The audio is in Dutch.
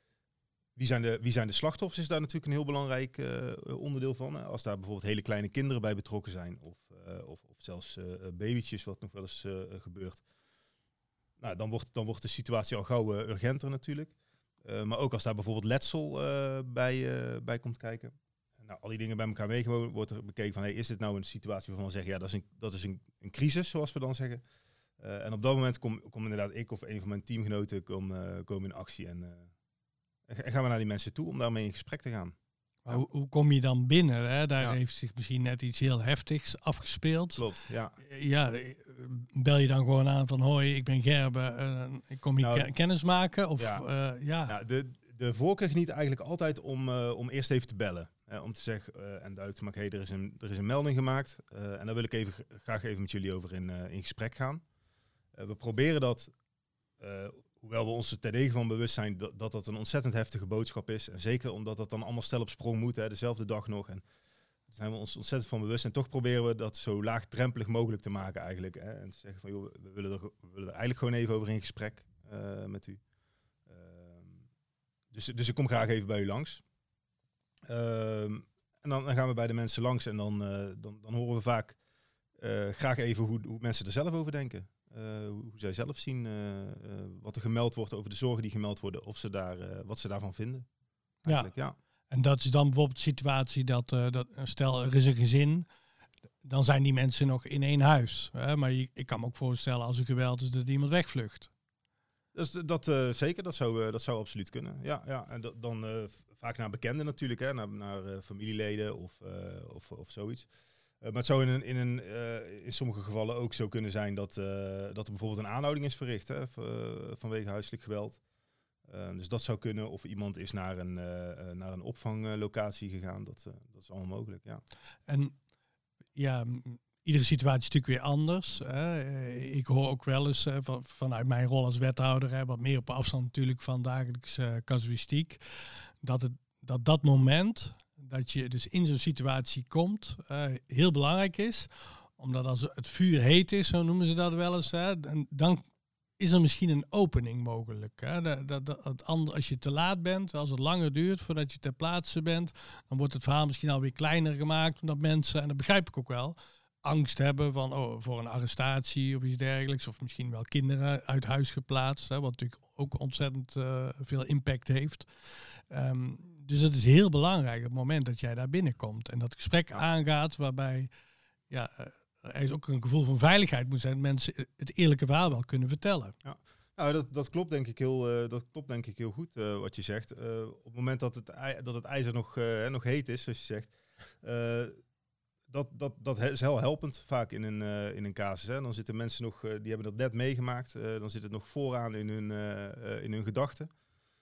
wie zijn, de, wie zijn de slachtoffers is daar natuurlijk een heel belangrijk uh, onderdeel van. Als daar bijvoorbeeld hele kleine kinderen bij betrokken zijn, of, uh, of, of, zelfs uh, babytjes, wat nog wel eens gebeurt. Nou, dan wordt, dan wordt de situatie al gauw urgenter natuurlijk. maar ook als daar bijvoorbeeld letsel bij, bij komt kijken. Nou, al die dingen bij elkaar meegenomen, wordt er bekeken van, hey, is dit nou een situatie waarvan we zeggen, ja, dat is een, dat is een, een crisis, zoals we dan zeggen. en op dat moment kom, kom inderdaad ik of een van mijn teamgenoten kom, komen in actie en en gaan we naar die mensen toe om daarmee in gesprek te gaan. Maar hoe, hoe, kom je dan binnen? Hè? Daar heeft zich misschien net iets heel heftigs afgespeeld. Klopt, ja. Ja, bel je dan gewoon aan van hoi, ik ben Gerbe, uh, ik kom hier nou, kennis maken? Of, ja. Uh, ja. ja. de, de voorkeur geniet eigenlijk altijd om, uh, om eerst even te bellen. om te zeggen en duidelijk te maken, hey, er, is een, er is een melding gemaakt. en daar wil ik even, graag even met jullie over in, in gesprek gaan. we proberen dat hoewel we ons er terdege van bewust zijn dat, dat dat een ontzettend heftige boodschap is. En zeker omdat dat dan allemaal stel op sprong moet, hè, dezelfde dag nog. En daar zijn we ons ontzettend van bewust. En toch proberen we dat zo laagdrempelig mogelijk te maken eigenlijk. Hè. En te zeggen van, joh, we willen er, we willen er eigenlijk gewoon even over in gesprek uh, met u. Uh, dus, dus ik kom graag even bij u langs. Uh, en dan, dan, gaan we bij de mensen langs en dan, uh, dan, dan horen we vaak graag even hoe, hoe mensen er zelf over denken. Eh, hoe zij zelf zien eh, eh, wat er gemeld wordt over de zorgen die gemeld worden, of ze daar, wat ze daarvan vinden. Ja. ja. En dat is dan bijvoorbeeld de situatie dat, dat stel er is een gezin, dan zijn die mensen nog in één huis. Hè? Maar ik kan me ook voorstellen als er geweld is dat iemand wegvlucht. Dus dat uh, zeker, dat zou, uh, dat zou absoluut kunnen. Ja, ja. en dan uh, vaak naar bekenden natuurlijk, hè, naar, naar familieleden of, of, of zoiets. Eh, maar het zou in, een, in, een, uh, in sommige gevallen ook zo kunnen zijn dat, uh, dat er bijvoorbeeld een aanhouding is verricht hè, vanwege huiselijk geweld. dus dat zou kunnen. Of iemand is naar een, naar een opvanglocatie gegaan. Dat, dat is allemaal mogelijk, ja. En ja, iedere situatie is natuurlijk weer anders. Ik hoor ook wel eens van, vanuit mijn rol als wethouder, hè, wat meer op afstand natuurlijk van dagelijkse casuïstiek, dat, het, dat dat moment dat je dus in zo'n situatie komt, uh, heel belangrijk is. Omdat als het vuur heet is, zo noemen ze dat wel eens, hè, dan is er misschien een opening mogelijk. Hè. Dat, dat, als je te laat bent, als het langer duurt voordat je ter plaatse bent, dan wordt het verhaal misschien alweer kleiner gemaakt. Omdat mensen, en dat begrijp ik ook wel, angst hebben van, oh, voor een arrestatie of iets dergelijks. Of misschien wel kinderen uit huis geplaatst, hè, wat natuurlijk ook ontzettend uh, veel impact heeft. Um, dus het is heel belangrijk op het moment dat jij daar binnenkomt en dat gesprek aangaat waarbij ja, eh, er is ook een gevoel van veiligheid moet zijn. Mensen het eerlijke verhaal wel kunnen vertellen. Ja. Nou, dat, dat klopt denk ik heel, uh, dat klopt denk ik heel goed uh, wat je zegt. Uh, op het moment dat het, dat het ijzer nog, nog heet is, zoals je zegt, dat, dat, dat is heel helpend vaak in een, in een casus. Hè. Dan zitten mensen nog, die hebben dat net meegemaakt, dan zit het nog vooraan in hun, in hun gedachten.